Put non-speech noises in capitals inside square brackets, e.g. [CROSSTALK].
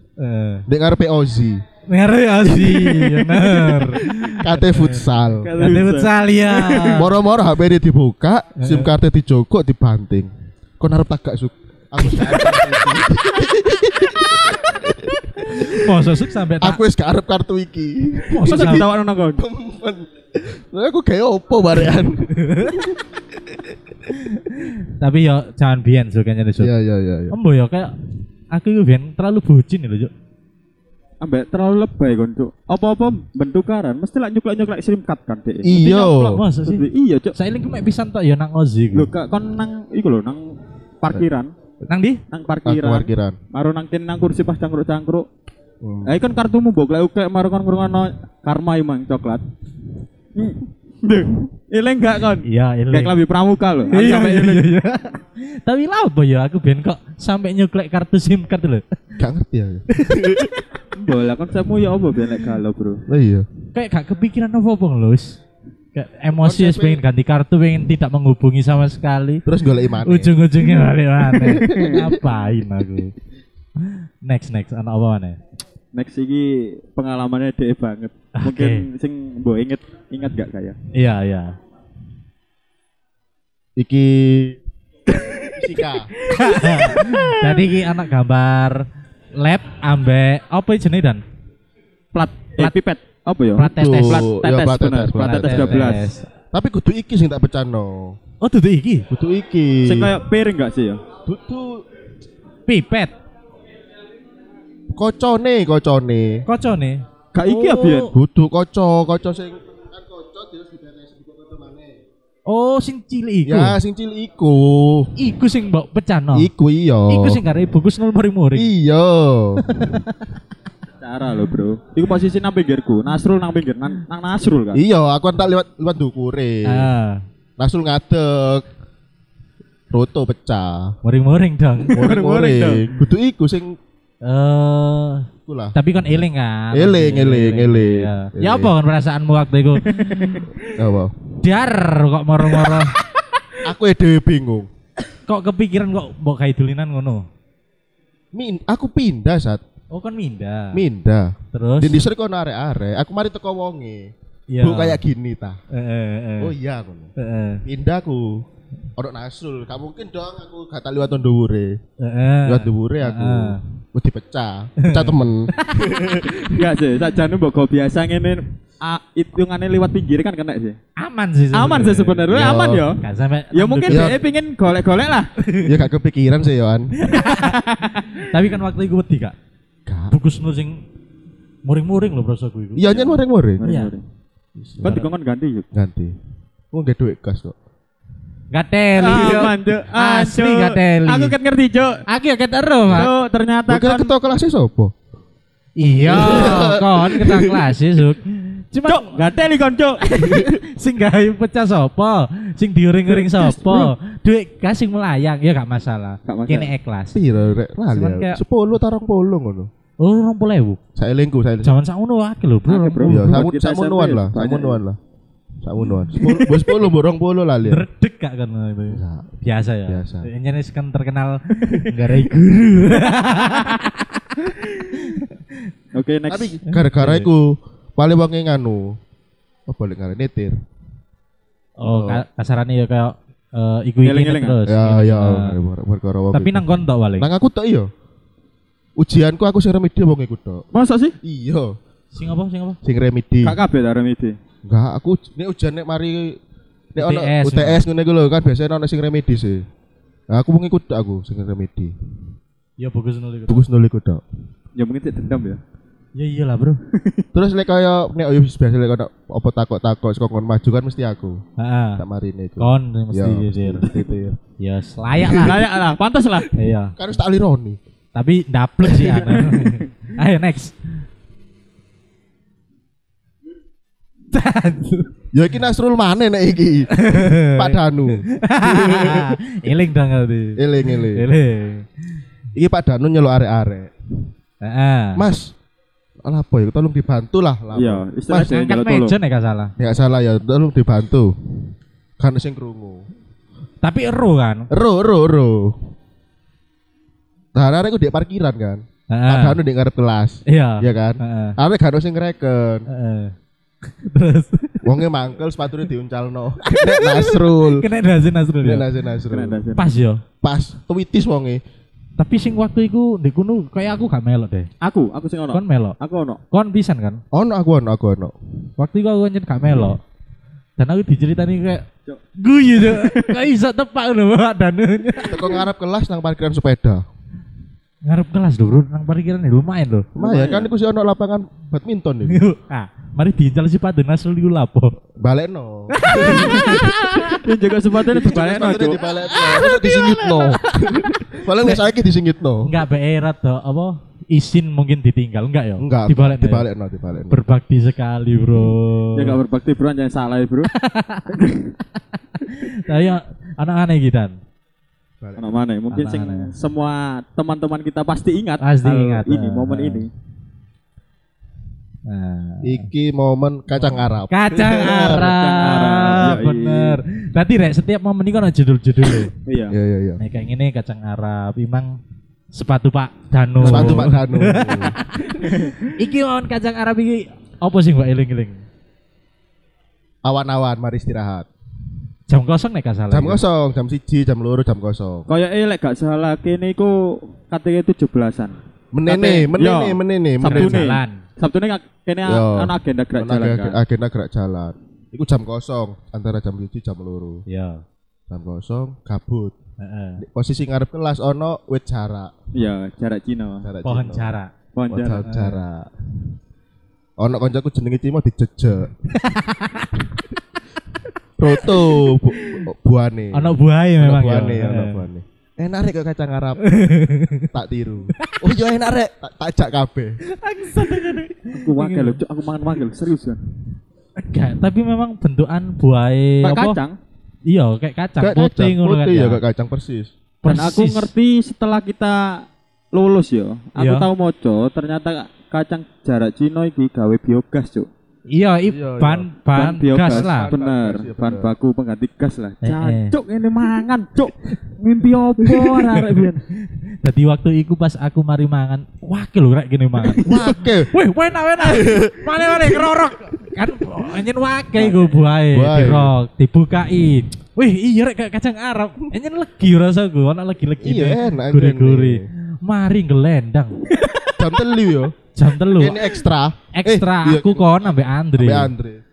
Eh, Dek ngarepe Ozi. ngeri ya sih bener Kate futsal. Nanti futsal ya Moro-moro HP ini dibuka, SIM cardnya dijogok, dibanting. Kok narep tagak suk? Aku wis gak arep- mosok suk sampai tak aku wis gak arep kartu iki. mosok Masa sampai ditawakno nang kon? Temen. Lah aku kayak opo barean. tapi yo jangan biyen suk kayaknya suk Iya iya iya iya. embo yo kayak aku yo biyen terlalu bucin lho Cuk. Ambek terlalu lebay kon, Cuk. Apa-apa bentukaran mesti lak nyuklek-nyuklek SIM card kan Dek. Mesti Iya. nyaplok. masa sih Iya. Iya, Cuk. saya lagi mek pisan tok yo nang Ozi Lho, ku. gak kon nang iku lho nang parkiran, nang di nang Aku parkiran. parkiran. Maru nang kene nang kursi pas cangkruk-cangkruk. Hmm. Lah kan kartumu mbok leuke maru kon ngrungokno karma imang coklat. Hmm. Eleng gak kon? iya Kayak eling klambi pramuka loh. iya iya iya tapi lah apa ya aku ben kok sampai nyuklek kartu SIM card lho Gak ngerti ya. Bola konsepmu ya apa belek galau, Bro? Lah iya. kayak gak kepikiran apa-apa lho wis Kayak emosi wis pengen ganti kartu pengen tidak menghubungi sama sekali Terus golek imane. ujung-ujungnya balik mana ngapain aku next next anak apa mana Next iki pengalamannya deh banget. Mungkin sing mbok inget ingat gak ya? kayak? iya iya [LAUGHS] Iki fisika. jadi ini anak gambar lab ambek apa jenis dan Plat, plat Eh, pipet. Apa ya? plat tetes Tuh. plat Iya, tetes plat bener, tetes, plat plat tetes tetes. 12. Tapi kudu iki sing tak pecano. oh duduk iki Kudu iki. Sing Iya. kayak piring gak sih ya? kudu pipet kocone kocone. koco nih Ah, Gak iki ya, Oh. Bian. Kudu koco, koco sing kan koco terus diberes iku koco maneh. oh sing cilik iku Ya sing cilik iku. iku sing mbok pecah no Ah. Iku iya. iku sing karena ibu kus nol muring muring [LAUGHS] Iya. Cara loh, Bro. Iku posisi nang pinggirku. Nasrul nang pinggir, nang, nang Nasrul kan. Iya, aku entak lewat lewat dukure. Iya. ah Langsung ngadeg. Roto pecah. muring muring [LAUGHS] dong Goreng-goreng dong. Goreng-goreng. Kudu iku sing eh iku lah. tapi kon eling kan Eling, eling, eling. Iya. Eling. ya apa kan perasaanmu waktu itu Apa? dar kok moro-moro Aku ya dhewe bingung. kok kepikiran kok mbok kayak dulinan ngono Min, aku pindah saat oh kan minda pindah. terus Di distrik kono arek-arek. Aku mari teko wonge. ya. Bu kayak gini ta. eh, eh, eh. Oh iya aku. Eh, eh, Pindah aku. Orang Nasrul, gak mungkin dong aku gak tak liwat ndhuwure. eh, eh. Liwat ndhuwure aku. Ah. Wis dipecah. Pecah temen. [LAUGHS] Enggak sih, sajane mbok go biasa ngene ah, hitungannya lewat pinggir kan kena sih. aman sih Aman sih sebenarnya, Iya. Yo. aman ya. Gak sampai Ya mungkin Iya. dia pingin golek-golek lah. ya gak kepikiran sih Yohan. tapi kan waktu itu wedi kak Gak. bukus nu sing muring-muring loh proses gue itu Iya nyen muring-muring. Iya. Kan dikongkon ganti yuk. Ganti. Wong gak duit gas kok. gak teli Aman, Cuk. Ah, Asli Cuk. gak teli. Aku ket ngerti, Cuk. aku ya keteru pak Cuk, ternyata kan, Bukan kon ketua kelasnya sopo? iya kon kita kelas sih suk cuma Cuk, gak teli kon, [LAUGHS] Cuk. sing gawe pecah sapa sing diuring-uring sapa duit gas sing melayang ya gak masalah Gak masalah. kene ikhlas Piro rek lali. Cuman aku. kayak- 10 tarong 10 ngono. Oh, 20.000. Saya lingku, saya Jaman sakmono akeh lho, Bro. Akeh, Bro. Iya, Umur kita sama SMP nuan lah, banyak. sama nuan lah. Sama nuan. Bos polo, borong polo lah lihat. Derdek gak kan itu. Enggak. Biasa ya. Biasa. Ini kan [LAUGHS] terkenal gara guru. Oke, next. Tapi Iya, gara-gara iku paling wonge nganu. Apa balik ngare netir. Oh, Oh. ka- kasarannya ya kayak eh, iku iki Ngeling-ngeling, terus. Ya ya Nah, gara- gara-gara wong. Tapi iku. nang kon tok wale. nang aku tok iya. Ujianku aku sing remedi wong iku tok. Masa sih? Iya, Sing apa sing apa? sing remedi. Kak kabeh ta remedi. Enggak, aku uj- nek ujian nek mari nek ono UTS, UTS ngene iku lho kan biasanya ono sing remedi sih. Nah, aku mung ikut tok aku sing remedi. Ya bagus nol iku. Bagus nol [LAUGHS] iku tok. Ya mungkin cek dendam ya. Ya iyalah, [LAUGHS] Bro. Terus lek kaya nek yo biasa lek ono apa takok-takok saka kon maju kan mesti aku. Heeh. Tak marine iku. Ah, Kon sing Ya, mesti dir. mesti itu ya. Ya layak lah. Layak lah, pantas lah. Iya. Kan harus tak lironi. Tapi ndaplek sih anu. Ayo next. Ya iki Nasrul maneh nek [LAUGHS] iki. Pak Danu. Eling dong ngerti. Eling eling. Eling. Iki Pak Danu nyeluk arek-arek. Heeh. Mas, alah apa ya? Tolong dibantu lah. lah. Iya, Mas istilahnya ngangkat nyelot meja tolong. nek gak salah. Nggak salah ya, tolong dibantu. Kan sing krungu. Tapi ero kan. Ro ro ro. Nah, arek ku di parkiran kan. Pak Heeh. Danu di ngarep kelas. Nah. Iya. Iya kan? Heeh. Arek gak ono sing ngreken. Heeh. [LAUGHS] Terus Wonge mangkel sepatune diuncalno. [LAUGHS] Nek [LAUGHS] Nasrul. kena dasin Nasrul ya. Nek Nasrul Kena dasar. Nasrul. Pas yo. Pas twitis wonge. Tapi sing waktu iku ndek kono kayak aku gak melok deh. Aku, aku sing ono. Kon melok. Aku ono. Kon pisan kan. Ono aku ono aku ono. Waktu itu aku nyen gak melok. Dan aku diceritain kayak Cok. guyu cok. Kayak iso tepak ngono Pak Danun. Teko ngarep kelas nang parkiran sepeda. [LAUGHS] Ngarep kelas lho, Bro. Nang parkiran ya lumayan lho. Lumayan Lumayan. kan iku sih ono lapangan badminton iku. [LAUGHS] ah, mari diincal si Pak Donas dulu lapo. [LAUGHS] [LAUGHS] Balekno. Ya jaga sepatnya dibalekno, Sepatutnya Cuk. dibalekno. Masa [LAUGHS] disingitno. Paling nek saiki disingitno. Enggak berat toh, apa izin mungkin ditinggal enggak ya? Enggak, dibalik. Dibalik. dibalekno, dibalekno. Berbakti sekali, Bro. Ya gak berbakti bro, jangan salah ya [LAUGHS] bro. Tapi anak aneh gitu kan. Dibalekno. Anak mana ya? Mungkin Anak sing mana ya? semua teman-teman kita pasti ingat. Pasti hal ingat, Ini eh. momen ini. Nah. Iki momen [LAUGHS] kacang iya, Arab. Kacang Arab, Arab, yoi. bener. Berarti rek setiap momen ini kan ada judul-judulnya. Iya. Iya iya iya. Nah, kayak gini kacang Arab, imang sepatu Pak Danu. Sepatu Pak Danu. Iki lawan kacang Arab iki apa sih Mbak eling-eling? Awan-awan mari istirahat. Jam kosong nek gak salah. Jam ya? kosong, jam siji, jam loro, jam kosong. Kayak eh lek gak salah kene iku KTG 17-an. Menene, Tapi- menene, Yo. menene, Gerak Sabtu menene. nih. jalan. Sabtu ini kene Iya. Yo. ana agenda gerak Ono jalan ag- kan. Agenda gerak jalan. Iku jam kosong antara jam siji jam loro. Iya. Jam kosong kabut. Heeh. Di Posisi ngarep kelas ono wit jarak. Iya, jarak Cina. Jarak Pohon Cina. jarak. Pohon Pohon jarak. jarak. Ono koncoku jenenge [LAUGHS] Cimo dijejek. Roto bu, buane. Ono buaya Ono memang buane, ya. ono Heeh. buane. Enak rek kok kacang [LAUGHS] Arab. tak tiru. Oh iya enak rek, tak tak ajak kabeh. Aku wakil loh, Cuk. aku mangan wakil serius kan. Enggak, tapi memang bentukan buaya Kayak apa? kacang. Iya, kayak kacang Kayak putih kacang ngono kan. putih ya, ya. kayak kacang persis. Dan Persis. aku ngerti setelah kita lulus ya. Aku Iya. tahu moco, ternyata kacang jarak Cina iki gawe biogas, Cuk. Iya, i- Iya, iya. ban ban gas lah. Ban Bener, gas, iya, bahan bener. baku pengganti gas lah. Eh, eh. Cuk, ini mangan, Cuk. Mimpi [LAUGHS] opo ora arek biyen. Jadi waktu itu pas aku mari mangan, wakil lho rek gini [LAUGHS] mangan. Wah, oke. Wih, wena wena. Mane mane kerorok. Kan anjen wake iku buae Buahe. dirok, dibukai. Wih, iya rek kayak kacang Arab. Anjen legi rasaku, ana legi-legi. Iya, enak, Gurih-gurih. Mari ngelendang. Jam telu yo. Jam telu Ini ekstra. ekstra Eh, iya, aku kon ambek Andre. Sampai Andre.